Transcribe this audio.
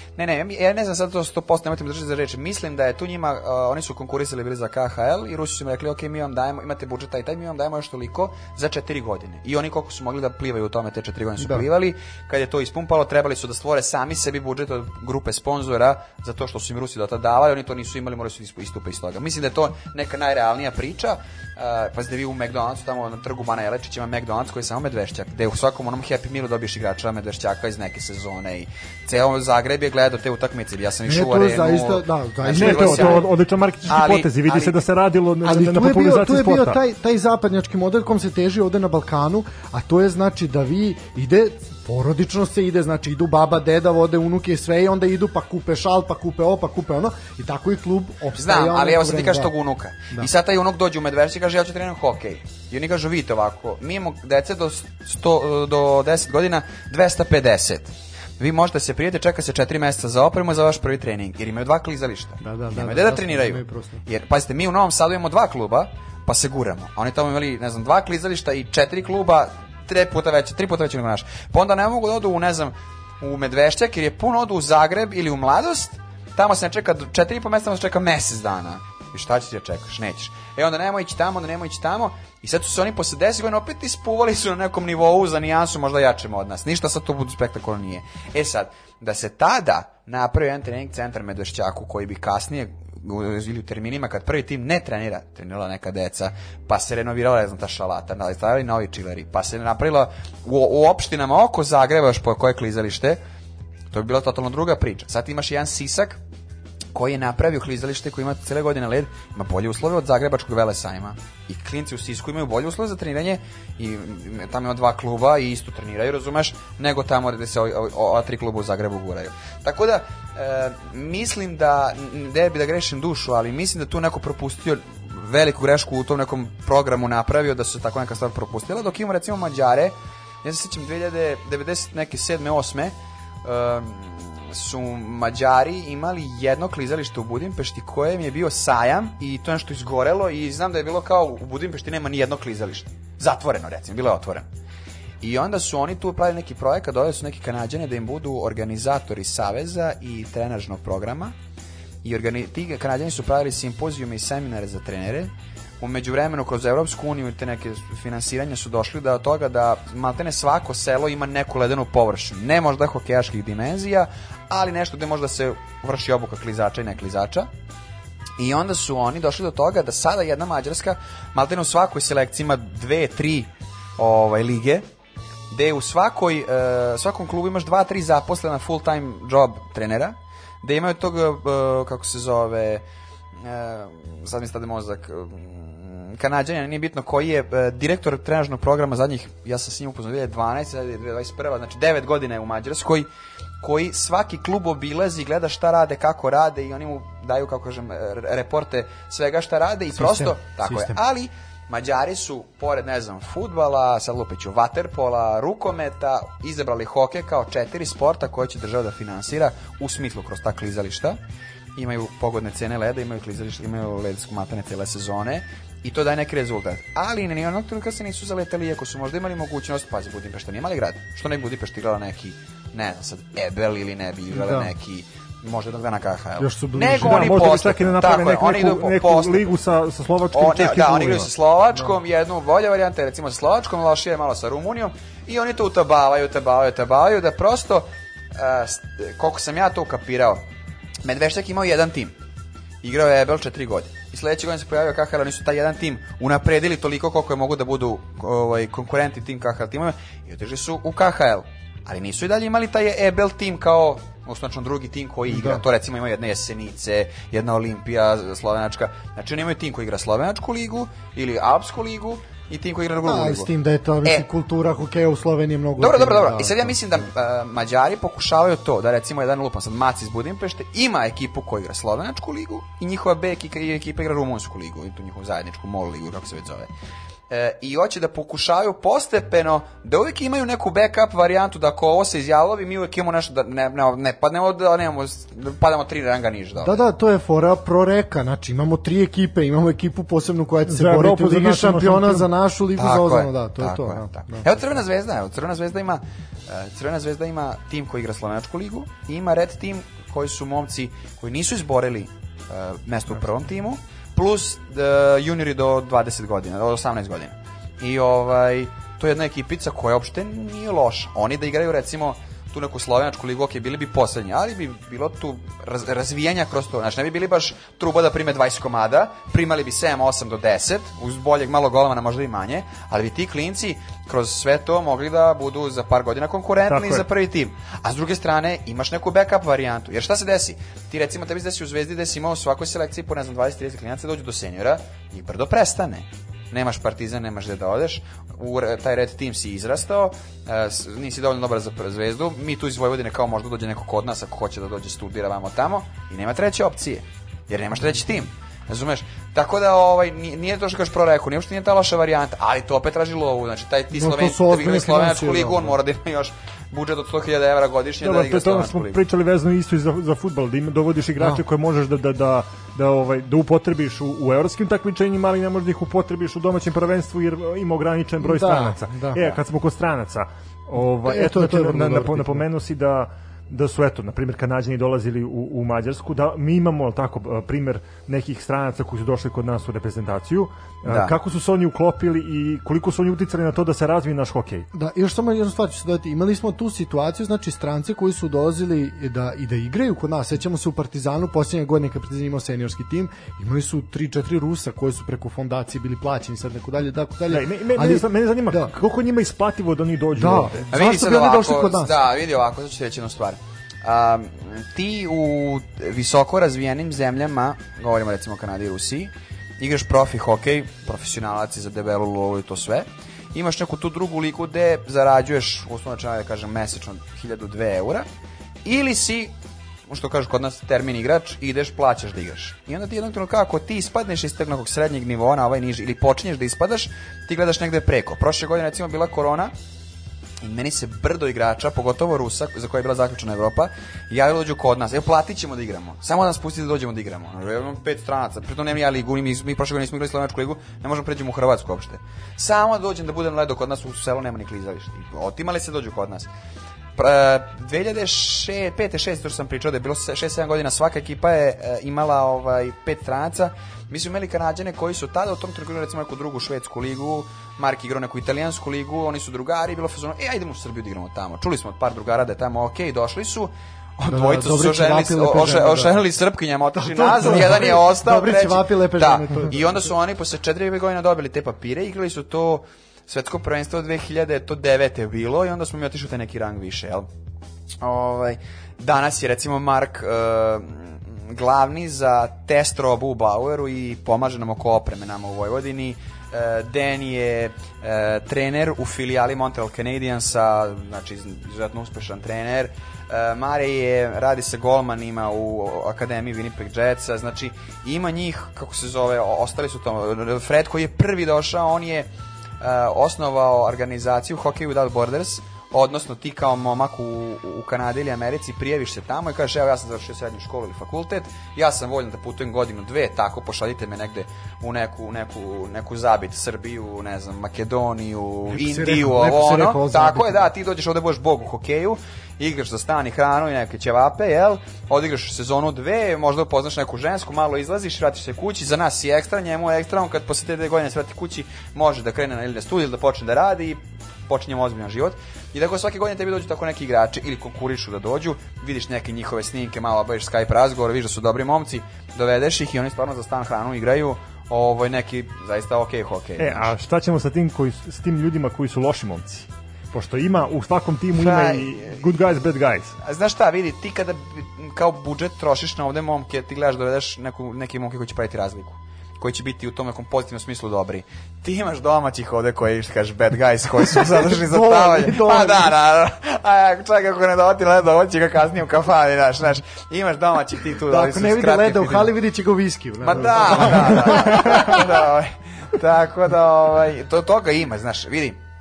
Ne, ne, ja- ne znam sad to 100%, nemojte me držati za reč. Mislim da je tu njima, uh, oni su konkurisali bili za KHL i Rusi su im rekli, ok, mi vam dajemo, imate budžet taj i taj, mi vam dajemo još toliko za četiri godine. I oni koliko su mogli da plivaju u tome, te četiri godine su Da. plivali. Kad je to ispumpalo, trebali su da stvore sami sebi budžet od grupe sponzora, zato što su im Rusi do tada davali, oni to nisu imali, morali su ispu- istupe iz toga. Mislim da je to neka najrealnija priča. Uh, pa vi u McDonald'su, tamo na trgu Bana Jelečić ima McDonald's koji je samo medvešćak, gde u svakom onom Happy Mealu dobiješ igrača medvešćaka iz neke sezone i ceo Zagreb je gledao te utakmice. Ja sam Ne, išao u to je arenu. zaista- da, zaista Ne, je to, to odličan marketinški Ali- potez i vidi ali- se da se radilo na, ali na, je bio, tu popularizaciji je bio sporta. taj, taj zapadnjački model kom se teži ovde na Balkanu, a to je znači da vi ide porodično se ide, znači idu baba, deda, vode unuke, sve i onda idu pa kupe šal, pa kupe ovo, pa kupe ono i tako i klub opstaje. Znam, ali evo sad ti kažeš to tog unuka. I sad taj unuk dođe u Medvešće i kaže ja ću treniram hokej. I oni kažu vidite ovako, mi imamo dece do, 100, do 10 godina 250. Vi možete se prijete, čeka se 4 meseca za opremu za vaš prvi trening, jer imaju dva klizališta. Da, da, da, Nemaju da, gde da da, treniraju. imaju. Jer, pazite, mi u Novom Sadu imamo dva kluba, pa se guramo. A oni tamo imali, ne znam, dva klizališta i četiri kluba, tri puta veće, tri puta veće nego naš. Pa onda ne mogu da odu u, ne znam, u Medvešćak, jer je puno odu u Zagreb ili u Mladost, tamo se ne čeka četiri i po meseca, tamo se čeka mesec dana. I šta ćeš da čekaš? Nećeš. E onda nemoj ići tamo, onda nemoj ići tamo. I sad su se oni posle 10 godina opet ispuvali su na nekom nivou za nijansu možda jačemo od nas. Ništa sad to budu spektakularno nije. E sad, da se tada napravi jedan trening centar Medvešćaku koji bi kasnije ili u terminima kad prvi tim ne trenira, trenirala neka deca, pa se renovirala, ne znam, ta šalata, da, stavili novi čileri, pa se napravila u, u opštinama oko Zagreba još po koje klizalište, to bi bila totalno druga priča. Sad imaš jedan Sisak koji je napravio klizalište koji ima cele godine led, ima bolje uslove od Zagrebačkog velesajma. I klinci u Sisku imaju bolje uslove za treniranje i mm, tamo ima dva kluba i isto treniraju, razumeš, nego tamo gde se ova tri kluba u Zagrebu guraju. Tako da, e, mislim da, ne bi da grešim dušu, ali mislim da tu neko propustio veliku grešku u tom nekom programu napravio da se tako neka stvar propustila, dok imamo recimo Mađare, ja se sjećam 2090 neke 7. 8 um, su Mađari imali jedno klizalište u Budimpešti kojem je bio sajam i to je nešto izgorelo i znam da je bilo kao u Budimpešti nema ni jedno klizalište. Zatvoreno recimo, bilo je otvoreno. I onda su oni tu pravili neki projekat, doveli su neki kanadjane da im budu organizatori saveza i trenažnog programa. I organi ti kanadjani su pravili simpozijume i seminare za trenere. U međuvremenu kroz Evropsku uniju i te neke finansiranja su došli da od toga da maltene svako selo ima neku ledenu površinu. Ne možda hokejaških dimenzija, ali nešto gde možda se vrši obuka klizača i neklizača. I onda su oni došli do toga da sada jedna Mađarska, maltene u svakoj selekciji ima dve, tri ovaj, lige, gde u svakoj, e, svakom klubu imaš dva, tri zaposlena full time job trenera, gde imaju tog, e, kako se zove, e, sad mi stade mozak, Kanadjanja, nije bitno koji je e, direktor trenažnog programa zadnjih, ja sam s njim upoznao 2012, sad je 2021, znači 9 godina je u Mađarskoj, koji svaki klub obilazi, gleda šta rade, kako rade i oni mu daju, kako kažem, e, reporte svega šta rade i prosto, tako sistem. je, ali Mađari su, pored, ne znam, futbala, sad lupiću, vaterpola, rukometa, izabrali hokej kao četiri sporta koje će država da finansira u smislu kroz ta klizališta. Imaju pogodne cene leda, imaju klizalište, imaju ledsko matane cele sezone i to daje neki rezultat. Ali ni onog trenutka se nisu zaletali, iako su možda imali mogućnost, pazi, Budimpešta nije mali grad, što ne bi Budimpešta igrala neki ne znam sad, Ebel ili ne bi igrali Da. neki možda jednog dana KHL. Još su bliže. Nego Da, oni možda bi čak i da naprave neku, oni idu po- neku postepeno. ligu sa, sa Slovačkom. O, ne, češkim da, oni igraju sa Slovačkom, jednu bolja varijanta je recimo sa Slovačkom, lošije je malo sa Rumunijom i oni to utabavaju, utabavaju, utabavaju da prosto, uh, koliko sam ja to ukapirao, Medveštak imao jedan tim. Igrao je Ebel četiri godine. I sledeće godine se pojavio KHL, oni su taj jedan tim unapredili toliko koliko je mogu da budu ovaj, konkurenti tim KHL timove i otišli su u KHL. Ali nisu i dalje imali taj Ebel tim kao osnočno drugi tim koji igra. Da. To recimo ima jedna Jesenice, jedna Olimpija, Slovenačka. Znači oni imaju tim koji igra Slovenačku ligu ili Alpsku ligu i tim koji igra drugu Da, ligu. s tim da je to mislim, E. kultura hokeja u Sloveniji mnogo... Dobro, dobro, dobro. I sad ja mislim da uh, Mađari pokušavaju to, da recimo jedan lupam sad Mac iz Budimpešte ima ekipu koja igra Slovenačku ligu i njihova B ekipa, ekipa igra Rumunsku ligu, i tu njihovu zajedničku MOL ligu, kako se već zove. E, I hoće da pokušavaju postepeno da uvijek imaju neku backup varijantu da ako ovo se izjalovi, mi uvijek imamo nešto da ne, ne, ne padnemo da nemamo, da padamo tri ranga niže. Da, da, to je fora proreka, znači imamo tri ekipe, imamo ekipu posebnu koja će se Za boriti u za Ligi šampiona za našu ligu za Tako ozonu, je, da, to je to. je, da, tako. da. Evo Crvena zvezda, evo Crvena zvezda ima e, Crvena zvezda ima tim koji igra Slovenačku ligu i ima Red tim koji su momci koji nisu izborili e, mesto u prvom timu plus e, juniori do 20 godina, do 18 godina. I ovaj to je jedna ekipica koja uopšte nije loša. Oni da igraju recimo tu neku slovenačku ligu, ok, bili bi poslednji, ali bi bilo tu raz, razvijanja kroz to. Znači, ne bi bili baš truba da prime 20 komada, primali bi 7, 8 do 10, uz boljeg malo golovana možda i manje, ali bi ti klinci kroz sve to mogli da budu za par godina konkurentni za prvi tim. A s druge strane, imaš neku backup varijantu. Jer šta se desi? Ti recimo, tebi se desi u Zvezdi da si imao u svakoj selekciji po, ne znam, 20-30 klinaca dođu do seniora i brdo prestane nemaš partizan, nemaš gde da odeš, u taj red tim si izrastao, e, nisi dovoljno dobar za zvezdu, mi tu iz Vojvodine kao možda dođe neko kod nas ako hoće da dođe studira vamo tamo i nema treće opcije, jer nemaš treći tim. Razumeš? Tako da ovaj nije, to što kažeš proreku, nije uopšte nije ta loša varijanta, ali to opet traži lovu. Znači taj ti No, Slovenci da bi igrali financije, ligu, da. on mora da ima još budžet od 100.000 evra godišnje da to igra ono slovenačku smo ligu. pričali vezano isto i za, za futbol, da ima, dovodiš igrače koje možeš da, da, da, da, ovaj, da upotrebiš u, u evropskim takmičenjima, ali ne možeš da ih upotrebiš u domaćem prvenstvu jer ima ograničen broj Da, stranaca. da. e, kad smo kod stranaca, ovaj, E, eto, to je- to je znači, vrlo na, na, dobro pitanje. Da su eto na primjer Kanadjani dolazili u, u Mađarsku da mi imamo jel tako primer nekih stranaca koji su došli kod nas u reprezentaciju Da. kako su se oni uklopili i koliko su oni uticali na to da se razvije naš hokej Da, još samo jednu stvar ću se dodati. Imali smo tu situaciju, znači strance koji su dolazili da, i da igraju kod nas. Sećamo se u Partizanu, posljednje godine kad Partizan imao seniorski tim, imali su 3-4 Rusa koji su preko fondacije bili plaćeni sad neko dalje, tako dalje. Da, me, me, Ali- mene, zanima da. koliko njima isplativo da oni dođu Da. ovde. Zašto bi oni ovako, došli kod nas? Da, vidi ovako, ti reći jednu stvar. Um, ti u visoko razvijenim zemljama, govorimo recimo o Kanadi i Rusiji, igraš profi hokej, profesionalac za debelu lovu i to sve, imaš neku tu drugu ligu gde zarađuješ, uslovno čemu da kažem, mesečno 1002 eura, ili si što kažu kod nas termin igrač, ideš, plaćaš da igraš. I onda ti jednog trenutka, ako ti ispadneš iz tog nekog srednjeg nivoa na ovaj niži, ili počinješ da ispadaš, ti gledaš negde preko. Prošle godine recimo bila korona, meni se brdo igrača, pogotovo Rusa, za koje je bila zaključena Evropa, javilo dođu kod nas. Evo, platit ćemo da igramo. Samo da nas pustite da dođemo da igramo. Evo, imamo pet stranaca. Pritom nema ja ligu, mi, mi prošle godine nismo igrali Slovenačku ligu, ne možemo pređemo u Hrvatsku uopšte. Samo da dođem da budem ledo kod nas u selu, nema ni klizališta. I Otimali se dođu kod nas. Pra, 2005. 6. to što sam pričao da je bilo 6-7 godina svaka ekipa je e, imala ovaj pet stranaca mi smo imali Kanadjane koji su tada u tom trenutku recimo neku drugu švedsku ligu Mark igrao neku italijansku ligu oni su drugari bilo fazonu e ajdemo u Srbiju da igramo tamo čuli smo od par drugara da je tamo ok došli su da, Dvojica su se dobri oženili, ćevapi, lepe ože- žene, da. oženili srpkinjama, otišli nazad, jedan je ostao, Dobri treći. ćevapi, lepe da. žene, to. I onda su oni posle 4 godina dobili te papire, igrali su to svetsko prvenstvo 2000, to 9 je bilo i onda smo mi otišli taj neki rang više, jel? Ovaj, danas je recimo Mark uh, glavni za test robu u Baueru i pomaže nam oko opreme nama u Vojvodini. Uh, Dan je uh, trener u filijali Montreal Canadiensa, znači iz- izuzetno uspešan trener. Uh, Mare je, radi sa golmanima u Akademiji Winnipeg Jetsa, znači ima njih, kako se zove, ostali su to, Fred koji je prvi došao, on je uh, osnovao organizaciju Hockey Without Borders, odnosno ti kao momak u, u Kanadi ili Americi prijaviš se tamo i kažeš evo ja sam završio srednju školu ili fakultet, ja sam voljan da putujem godinu, dve, tako pošaljite me negde u neku, neku, neku zabit, Srbiju, ne znam, Makedoniju, Neko Indiju, rekao- ovo rekao ono, o tako je, da, ti dođeš ovde budeš bog u hokeju, igraš za stan i hranu i neke ćevape, jel? Odigraš sezonu dve, možda upoznaš neku žensku, malo izlaziš, vratiš se kući, za nas si ekstra, njemu je ekstra, on kad posle te dve godine se vrati kući, može da krene na ili na studij ili da počne da radi i počinjemo ozbiljan život. I tako svake godine tebi dođu tako neki igrači ili konkurišu da dođu, vidiš neke njihove snimke, malo obaviš Skype razgovor, vidiš da su dobri momci, dovedeš ih i oni stvarno za stan hranu igraju, ovo neki zaista okej hokej. E, a šta ćemo sa tim, koji, s tim ljudima koji su loši momci? Pošto ima, u svakom timu ima i good guys, bad guys. A znaš šta, vidi, ti kada kao budžet trošiš na ovde momke, ti gledaš da dovedeš neku, neke momke koji će praviti razliku koji će biti u tom nekom pozitivnom smislu dobri. Ti imaš domaćih ovde koji, što kažeš, bad guys, koji su zaduženi za tavanje. Pa dovoljni. da, da, a čak ako ne dovati leda, ovo će ga kasnije u kafani, znaš, znaš. Imaš domaćih ti tu, Da, ako ne vidi leda u hali, vidit će ga u viskiju. Ma da, da, da. Tako da, ovaj, tako da, ovaj, to, toga ima, znaš, vidi,